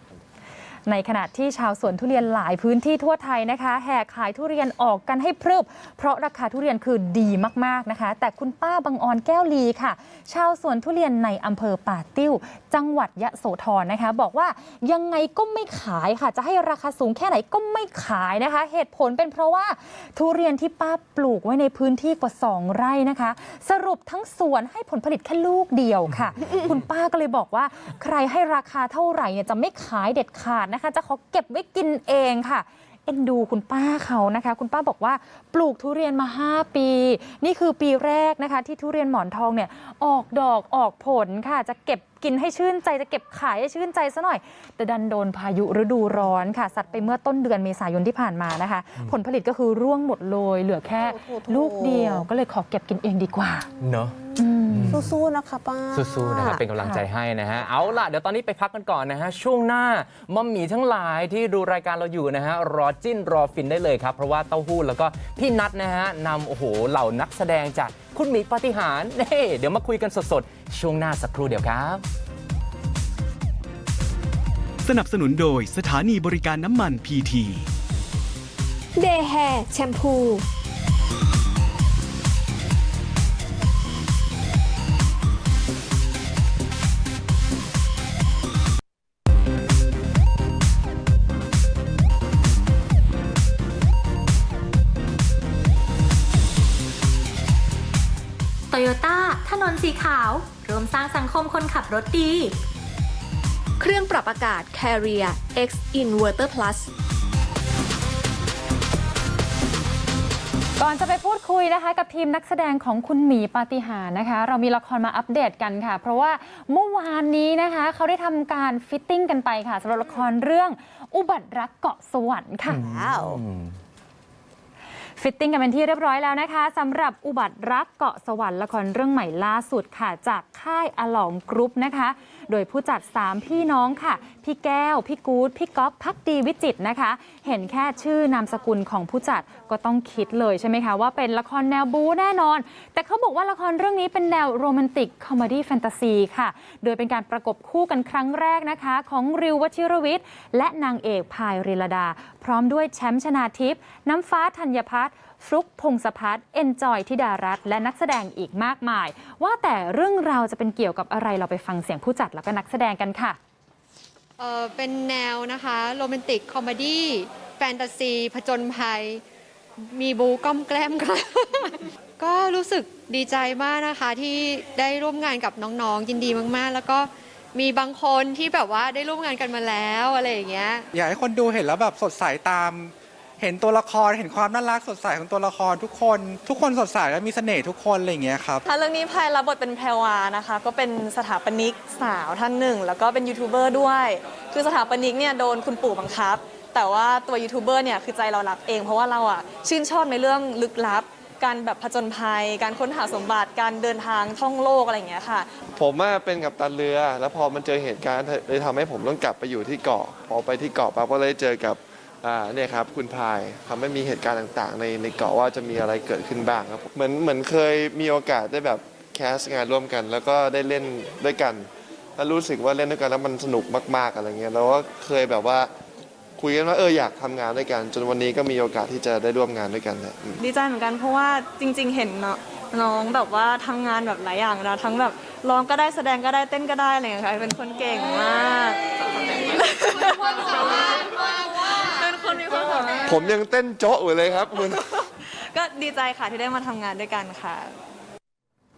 ในขณะที่ชาวสวนทุเรียนหลายพื้นที่ทั่วไทยนะคะ แห่ขายทุเรียนออกกันให้พรึบ เพราะราคาทุเรียนคือดีมากๆนะคะ แต่คุณป้าบังออนแก้วลีค่ะ ชาวสวนทุเรียนในอำเภอป่าติ้ว จังหวัดยะโสธรนะคะ บอกว่ายังไงก็ไม่ขายค่ะ จะให้ราคาสูงแค่ไหนก็ไม่ขายนะคะ เหตุผลเป็นเพราะว่าทุเรียนที่ป้าปลูกไว้ในพื้นที่กว่า 2 ไร่นะคะ สรุปทั้งสวนให้ผลผลิตแค่ลูกเดียวค่ะ คุณป้าก็เลยบอกว่าใครให้ราคาเท่าไหร่เนี่ยจะไม่ขายเด็ดขาดนะคะ จะขอเก็บไว้กินเองค่ะ เอ็นดูคุณป้าเขานะคะ คุณป้าบอกว่าปลูกทุเรียนมา 5 ปี นี่คือปีแรกนะคะ ที่ทุเรียนหมอนทองเนี่ยออกดอกออกผลค่ะ จะเก็บกินให้ชื่นใจจะเก็บขายให้ชื่นใจซะหน่อย แต่ดันโดนพายุฤดูร้อนค่ะ สัตว์ไปเมื่อต้นเดือนเมษายนที่ผ่านมานะคะ ผลผลิตก็คือร่วงหมดเลย เหลือแค่โอ้โหลูกเดียวก็เลยขอเก็บกินเองดีกว่า เนอะ อืม สู้ๆนะคะป้า สู้ๆนะครับเป็นกำลังใจให้นะฮะเอาล่ะเดี๋ยวตอนนี้ไปพักกันก่อนนะฮะช่วงหน้ามัมหมี่ทั้งหลายที่ดูรายการเราอยู่นะฮะรอจิ้นรอฟินได้เลยครับ เพราะว่าเต้าหู้แล้วก็พี่นัทนะฮะนำโอ้โหเหล่านักแสดงจากคุณหมีปาฏิหาริย์เน่เดี๋ยวมาคุยกันสดๆช่วงหน้าสักครู่เดียวครับ สนับสนุนโดยสถานีบริการน้ำมันพีที เดย์แฮร์แชมพู โตโยต้าถนนสีขาวรวมสร้างสังคมคนขับรถดี เครื่องปรับอากาศ Carrier X Inverter Plus ก่อนจะไปพูดคุยนะคะ กับทีมนักแสดงของคุณหมีปาฏิหาริย์นะคะ เรามีละครมาอัปเดตกันค่ะ เพราะว่าเมื่อวานนี้นะคะ เขาได้ทำการฟิตติ้งกันไปค่ะสำหรับละครเรื่องอุบัติรักเกาะสวรรค์ค่ะว้าว ฟิตติ้งกันเป็นที่เรียบร้อยแล้วนะคะสำหรับอุบัติรักเกาะสวรรค์ละครเรื่องใหม่ล่าสุดค่ะ จากค่ายอลองกรุ๊ปนะคะ โดยผู้จัด 3 พี่น้องค่ะ พี่แก้ว พี่กู๊ด พี่ก๊อฟพักดีวิจิตนะคะ เห็นแค่ชื่อนามสกุลของผู้จัดก็ต้องคิดเลยใช่ไหมคะ ว่าเป็นละครแนวบู๊แน่นอน แต่เขาบอกว่าละครเรื่องนี้เป็นแนวโรแมนติกคอมเมดี้แฟนตาซีค่ะ โดยเป็นการประกบคู่กันครั้งแรกนะคะ ของริววชิรวิทย์ และนางเอกพายริลดา พร้อมด้วยแชมป์ชนาทิพย์น้ำฟ้าธัญพัฒน์ฒน์ฟลุกพงศพัฒน์เอนจอยธิดารัตน์และนักแสดงอีกมากมาย ว่าแต่เรื่องราวจะเป็นเกี่ยวกับอะไรเราไปฟังเสียงผู้จัดแล้วก็นักแสดงกันค่ะ เอ่อเป็นแนวนะคะโรแมนติกคอมเมดี้แฟนตาซีผจญภัย มีบูก้อมแกล้มค่ะ ก็รู้สึกดีใจมากนะคะที่ได้ร่วมงานกับน้องๆยินดีมากๆ แล้วก็มีบางคนที่แบบว่าได้ร่วมงานกันมาแล้วอะไรอย่างเงี้ย อยากให้คนดูเห็นแล้วแบบสดใสตาม เห็นตัวละครเห็นความน่ารักสดใสของตัวละครทุกคน ทุกคนสดใสและมีเสน่ห์ทุกคนอะไรอย่างเงี้ยครับ ค่ะเรื่องนี้พายรับบทเป็นแพรวานะคะ ก็เป็นสถาปนิกสาวท่านหนึ่ง แล้วก็เป็นยูทูบเบอร์ด้วย คือสถาปนิกเนี่ยโดนคุณปู่บังคับ แต่ว่าตัวยูทูบเบอร์เนี่ยคือใจเรารักเอง เพราะว่าเราอะชื่นชอบในเรื่องลึกลับ การแบบผจญภัย การค้นหาสมบัติการเดินทางท่องโลกอะไรอย่างเงี้ยค่ะ ผมอะเป็นกับตันเรือ แล้วพอมันเจอเหตุการณ์เลยทำให้ผมต้องกลับไปอยู่ที่เกาะพอไปที่เกาะปั๊บก็เลยเจอกับอ่า เนี่ยครับคุณพายทำให้มีเหตุการณ์ต่างๆ ในในเกาะว่าจะมีอะไรเกิดขึ้นบ้างครับเหมือนเหมือนเคยมีโอกาสได้แบบแคสงานร่วมกัน แล้วก็ได้เล่นด้วยกัน แล้วรู้สึกว่าเล่นด้วยกันแล้วมันสนุกมากๆอะไรเงี้ยแล้วก็เคยแบบว่าคุยกันว่าเอออยากทำงานด้วยกัน จนวันนี้ก็มีโอกาสที่จะได้ร่วมงานด้วยกันเนี่ยดีใจเหมือนกันเพราะว่าจริง ๆ เห็นเนาะน้องแบบว่าทำงานแบบหลายอย่างนะทั้งแบบร้องก็ได้แสดงก็ได้เต้นก็ได้อะไรอย่างเงี้ยค่ะเป็นคนเก่งมาก ผมยังเต้นโจ๊ะอยู่เลยครับคุณ ก็ดีใจค่ะที่ได้มาทำงานด้วยกันค่ะ